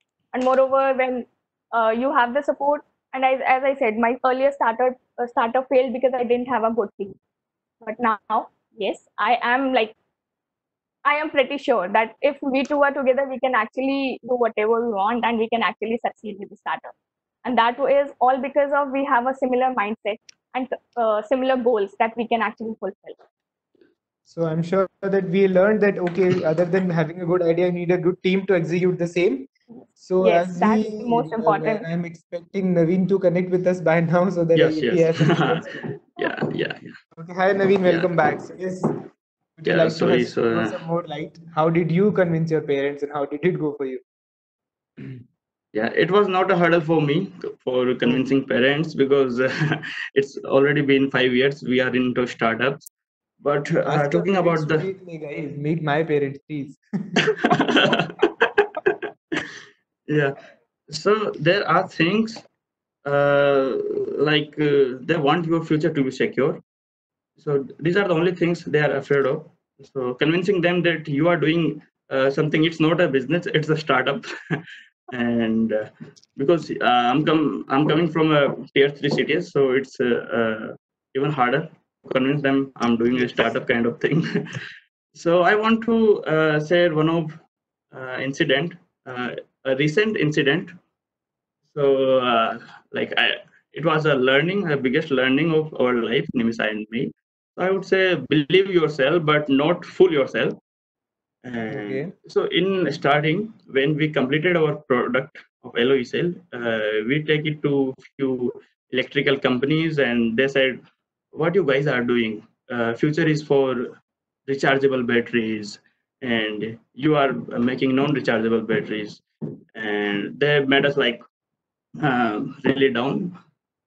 And moreover, when uh, you have the support, and as, as I said, my earlier startup uh, startup failed because I didn't have a good team. But now, yes, I am like I am pretty sure that if we two are together, we can actually do whatever we want and we can actually succeed with the startup. And that is all because of we have a similar mindset and uh, similar goals that we can actually fulfill. So I'm sure that we learned that okay, other than having a good idea, you need a good team to execute the same. So Yes, as that's we, the most uh, important. I'm expecting Naveen to connect with us by now so that Yes, he yes. has some words to- yeah, yeah, yeah. Okay, hi Naveen, Yeah. welcome back. So yes, would you like sorry, to have, throw so- some more light? How did you convince your parents and how did it go for you? yeah, it was not a hurdle for me for convincing parents because uh, it's already been five years. We are into startups. But uh, talking about the meet me, guys. Meet my parents, please. yeah. So there are things uh, like uh, they want your future to be secure. So these are the only things they are afraid of. So convincing them that you are doing uh, something it's not a business it's a startup. And uh, because uh, i'm com- i'm coming from a tier 3 cities so it's uh, uh, even harder convince them i'm doing a startup kind of thing. So i want to uh, share one of uh, incident uh, a recent incident. So uh, like i it was a learning the biggest learning of our life nimisa and me. So i would say believe yourself but not fool yourself. Okay. so in starting when we completed our product of LOE cell, uh, we take it to few electrical companies and they said, what you guys are doing, uh, future is for rechargeable batteries and you are making non-rechargeable batteries. And they made us like um, really down.